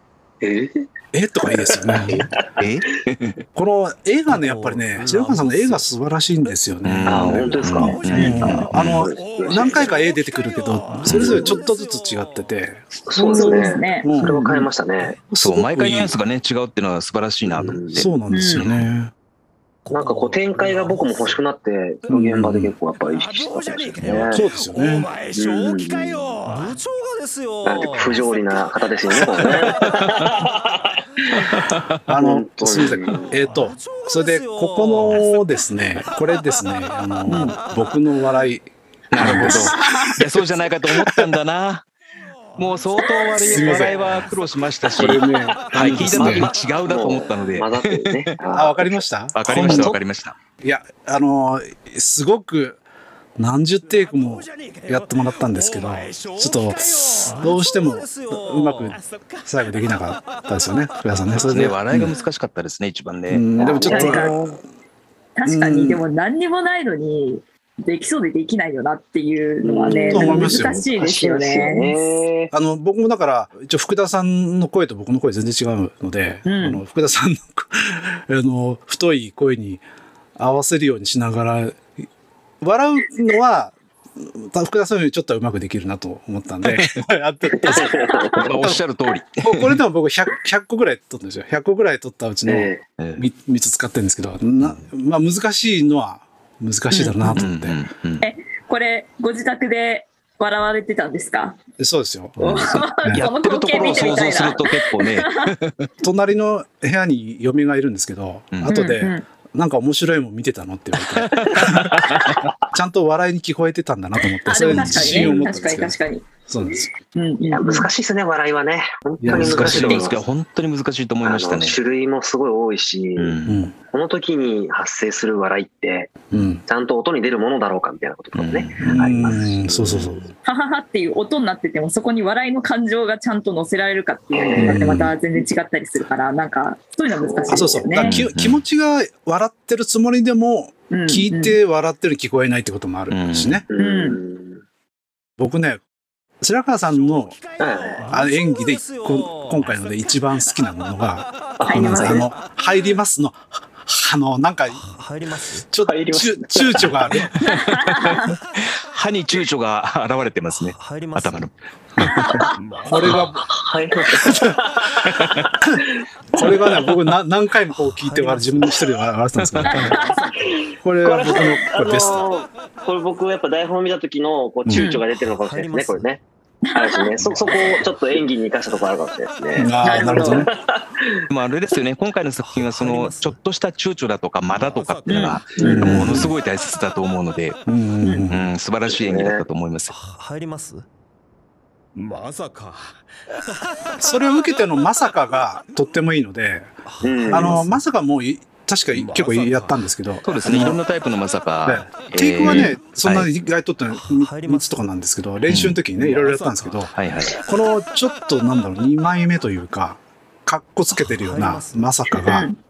ええとかいいですよ ね。えこの映画ね、やっぱりね、白川さんの映画素晴らしいんですよね。あ、本当ですか。うんうんあの、うん何回か絵出てくるけど、それぞれちょっとずつ違ってて、そうですそうね。ですね。うんそれを変えましたね。そう、毎回ニュースががね、違うっていうのは素晴らしいなと思って。そうなんですよね。なんかこう展開が僕も欲しくなって、現場で結構やっぱり意識してたんですよね。そうですよね。前正気かよ部長がですよ。なんて不条理な方ですよね、これね。あの本、当にすみません。えっ、と、それで、ここのですね、これですね、あの、僕の笑い。 なるほど。いや、そうじゃないかと思ったんだな。もう相当悪すいいません笑いは苦労しましたし、これね、はい、聞いたのあのが今違うなと思ったので、混わざってるね。あ、わあかりましたかりました、わかりまました。した。いや、あの、すごく、何十テイクもやってもらったんですけど、ちょっと、どうしてもうまく最後できなかったですよね、福田さんね。それね、で、笑いが難しかったですね、一番うね。ん、でもちょっと、確かうんに、でも何にもないのに、できそうでできないよなっていうのはね、うんなんかそう難思いましいですよね。ね。あの、僕もだから、一応福田さんの声と僕の声全然違うので、うんあの福田さんの あの太い声に合わせるようにしながら、笑うのは、た福田さんよりちょっとはうまくできるなと思ったんで、やってて おっしゃる通り。ここれでも僕 100, 100個ぐらい撮ったんですよ。100個ぐらい撮ったうちの えええ 3, つ使ってるんですけど、なまあ難しいのは難しいだろうなとうん思って。うんうんこれ、ご自宅で笑われてたんですかそうですよ。 やってるところを想像すると結 構ね、隣の部屋に嫁がいるんですけど、うん後で、うんうんなんか面白いもん見てたのって言われて ちゃんと笑いに聞こえてたんだなと思ってあ、そでれもに確か自信をにね。持ったん確でかすにけ確かどに。そうなんですようんうんいや難しいですね、笑いはね。本当に難難ししいいとんで思いますすけど、本当に難しいと思いましたあのね。種類もすごい多いし、うんうんこの時に発生する笑いって、うんちゃんと音に出るものだろうかみたいなこととかもね、うんありますし。そうそうそうはははっていう音になってても、そこに笑いの感情がちゃんと乗せられるかっていうのによってまた全然違ったりするから、なんか、そういうのは難しいあそうですそうよだかね。らき気持ちが笑ってるつもりでもうん聞い、て笑ってる聞こえないってこともあるしね、うん。僕ね白川さんのはいあの演技でこ今回ので一番好きなものが 入りますあの「入ります」の「あのなんか入ります。ちょっと入ります躊躊躇がある歯に躊躇が 現れてますね。入ります。頭の。これがはい。これがね、僕な何回もこう聞いて、わ自分の一人で笑わせたんですけど、これは僕のこれベスト。あのーこれ僕やっぱ台本見た時のこう躊躇が出てるのかもしれないですね、これね。あるしね、そそこをちょっと演技に生かしたところあるかもしれないですね。ああ、なるほどね。まあ、あれですよね、今回の作品は、そ入りの、ますちょっとした躊躇だとか、間だとかっていうのが、うんものすごい大切だと思うので、うんうんうんうん、素晴らしい演技だったと思います。入ります。まさか。それを受けてのまさかがとってもいいので、うんあの、まさかもうい、確かに結構やったんですけど、そうですね。いあろんのなタイプのまさかね。テイクはえねー、そんなはにい意外とって入り3まつすとかなんですけど、練習の時にね、いろいろやったんですけど、はいはい。このちょっとなんだろう、2枚目というか、かっこつけてるよう入りなますまさかが、